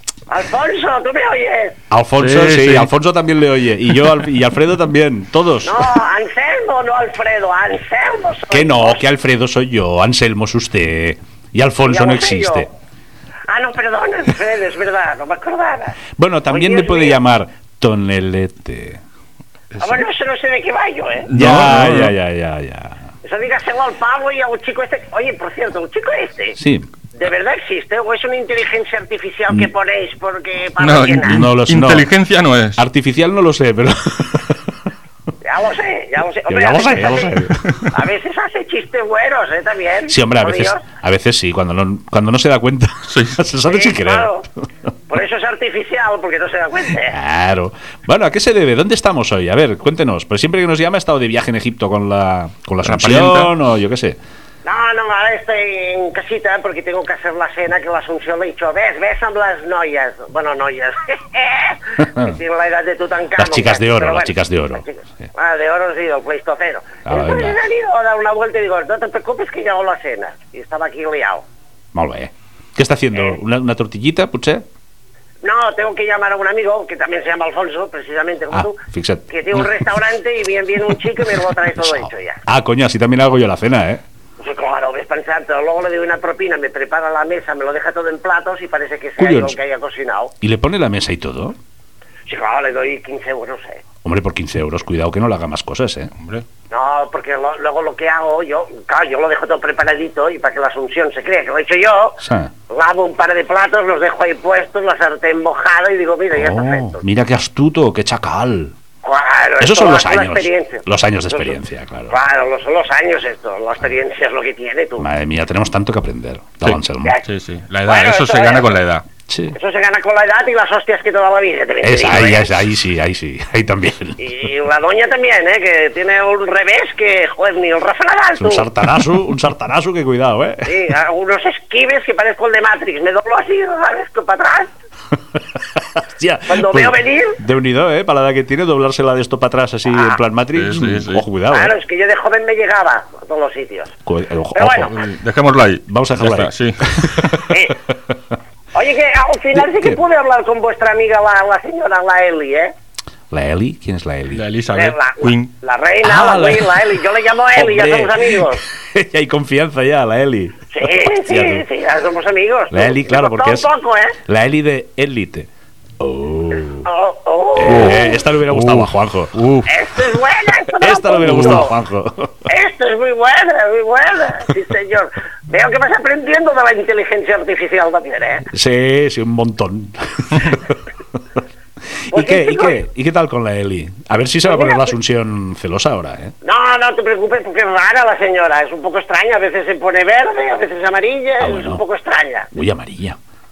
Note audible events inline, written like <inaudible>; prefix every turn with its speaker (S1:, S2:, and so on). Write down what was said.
S1: Alfonso, ¿tú me oyes?
S2: Alfonso, sí,
S3: Sí, sí.
S2: Alfonso también le oye. Y yo al- y Alfredo también, todos.
S1: No, Anselmo, no Alfredo. Anselmo soy
S2: Que no,
S1: yo.
S2: que Alfredo soy yo, Anselmo es usted. Y Alfonso
S1: Ya
S2: no
S1: lo sé yo.
S2: existe.
S1: Ah, no, perdón, Alfredo, es verdad, no me acordaba.
S2: Bueno, también
S1: Oye,
S2: le puede
S1: Dios mío.
S2: llamar Tonelete. Pues
S1: Ah, bueno, eso no sé de qué va yo, ¿eh?
S3: No,
S2: Ya,
S3: no, no.
S2: ya, ya, ya, ya.
S1: Eso dígaselo al Pablo y a un chico este. Oye, por cierto, un chico este.
S2: Sí,
S1: ¿De verdad existe o es una inteligencia artificial
S2: Mm.
S1: que ponéis porque para
S3: no,
S1: rellenar?
S3: in-
S2: No lo sé, no.
S3: inteligencia no es.
S2: artificial no lo sé, pero. <laughs>
S1: Ya lo sé, ya lo sé.
S2: ya
S1: a
S2: lo sé,
S1: veces
S2: ya lo
S1: hace-
S2: sé.
S1: A veces hace chistes buenos, ¿eh? También.
S2: Sí, hombre, a
S1: Por
S2: veces,
S1: Dios.
S2: a veces sí, cuando no, cuando no se da cuenta. <laughs>
S3: Sí.
S2: se sale
S1: Sí,
S2: sin querer.
S1: claro. Por eso es artificial, porque no se da cuenta.
S2: Claro. Bueno, ¿a qué se debe? ¿Dónde estamos hoy? A ver, cuéntenos. Pues siempre que nos llama he estado de viaje en Egipto con la con la
S3: La
S2: Asunción
S3: parienta.
S2: o yo qué sé.
S1: No, no, ahora estoy en casita porque tengo que hacer la cena que la Asunción le he dicho, ves, ves amb las noias.
S2: <laughs>
S1: Bueno, noias. que tienen la edad de Tutankamón.
S2: Las chicas de oro,
S1: Pero
S2: las chicas de oro.
S1: las chicas-
S2: Sí.
S1: Ah, de oro sí, del Pleistoceno.
S2: Ah,
S1: Entonces
S2: venga.
S1: he ido a dar una vuelta y digo, no te preocupes que ya hago la cena. Y estaba aquí liado.
S2: Molt bé. Què està fent?
S1: Eh.
S2: Una, una tortillita, potser?
S1: No, tengo que llamar a un amigo que también se llama Alfonso, precisamente como
S2: Ah,
S1: tú,
S2: fíjate. <laughs>
S1: que tiene un restaurante y bien viene un chico y me lo trae todo hecho ya.
S2: Ah, coño, así también hago yo la cena, ¿eh?
S1: Pues claro, ves pensando, luego le doy una propina, me prepara la mesa, me lo deja todo en platos y parece que sea yo
S2: Collons.
S1: el que haya cocinado.
S2: ¿Y le pone la mesa y todo?
S1: Sí, claro, le doy 15 euros, eh.
S2: Hombre, por 15 euros, cuidado que no le haga más cosas, ¿eh?
S3: Hombre,
S1: No, porque lo- luego lo que hago, yo, claro, yo lo dejo todo preparadito y para que la Asunción se crea que lo he hecho yo,
S2: Sí.
S1: lavo un par de platos, los dejo ahí puestos, la sartén mojada y digo, mira, ya está
S2: Oh,
S1: feito.
S2: mira qué astuto, qué chacal.
S1: Claro,
S2: Esos
S1: esto
S2: son
S1: va
S2: los
S1: con la
S2: años.
S1: experiencia.
S2: Los años de
S1: Los-
S2: experiencia, claro.
S1: Claro, los, son los años esto. La experiencia es lo que tiene tú.
S2: Madre mía, tenemos tanto que aprender. Dale,
S3: Sí.
S2: Anselmo.
S3: sí, sí. La edad,
S1: Bueno,
S3: eso
S1: eso
S3: se gana
S1: es.
S3: con la edad.
S2: Sí.
S1: Eso se gana con la edad y las hostias que te da la vida. también te
S2: Es,
S1: digo,
S2: ahí,
S1: ¿eh?
S2: es, ahí sí, ahí sí, ahí también.
S1: Y la doña también, ¿eh? Que tiene un revés que, joder, ni el Rafa Nadal,
S2: Es un
S1: tú.
S2: sartanazo, un sartanazo que cuidado, ¿eh?
S1: Sí, algunos esquives que parezco el de Matrix. Me doblo así, ¿sabes? Que Para atrás.
S2: Ah, <laughs> Hostia, pues,
S1: Cuando veo venir. Ah,
S2: De unido, ¿eh? Para la edad que tiene, doblársela de esto para atrás, así en plan Matrix.
S3: sí, sí, sí.
S2: Ojo, cuidado. ¿eh?
S1: Claro, es que yo de joven me llegaba a todos los sitios.
S2: Cu- eh, Ojo,
S1: Pero bueno.
S2: ojo.
S3: Eh, Dejémoslo ahí.
S2: Vamos a
S3: Ya
S2: dejarlo
S3: está,
S2: ahí.
S3: Sí.
S1: Sí. Oye, que al final sí que
S2: ¿Qué?
S1: pude hablar con vuestra amiga, la, la señora, la Eli, ¿eh?
S2: ¿La Eli? ¿Quién es la Eli?
S3: <laughs> La Elizabeth
S1: la, la-
S3: Queen.
S1: la reina,
S2: Ah,
S1: la,
S2: la-
S1: Queen, la Eli. Yo le llamo Eli, ya
S2: Hombre.
S1: somos amigos.
S2: <laughs> ya hay confianza ya, la Eli.
S1: Sí,
S2: Hostia,
S1: sí,
S2: tú.
S1: sí, ya somos amigos.
S2: La Eli,
S1: Me
S2: claro,
S1: costó
S2: porque es
S1: un poco, ¿eh?
S2: la Eli de élite. Oh.
S1: Oh, oh.
S2: Eh, esta le hubiera gustado
S3: Uh.
S2: a Juanjo.
S3: Uf,
S1: Esta es buena, esta, me la
S2: Esta le hubiera
S1: apunto.
S2: gustado a Juanjo. <laughs>
S1: Esta es muy buena, muy buena. Sí, señor. Veo que vas aprendiendo de la inteligencia artificial también, ¿eh?
S2: Sí, sí, un montón. <laughs>
S1: Pues
S2: ¿Y
S1: este
S2: qué, y, qué, ¿Y qué tal con la Eli? A ver si se va a poner la Asunción celosa ahora, ¿eh?
S1: No, no te preocupes porque es rara la señora, es un poco extraña, a veces se pone verde, a veces amarilla,
S2: Ah,
S1: es
S2: bueno.
S1: un poco extraña.
S2: Muy amarilla.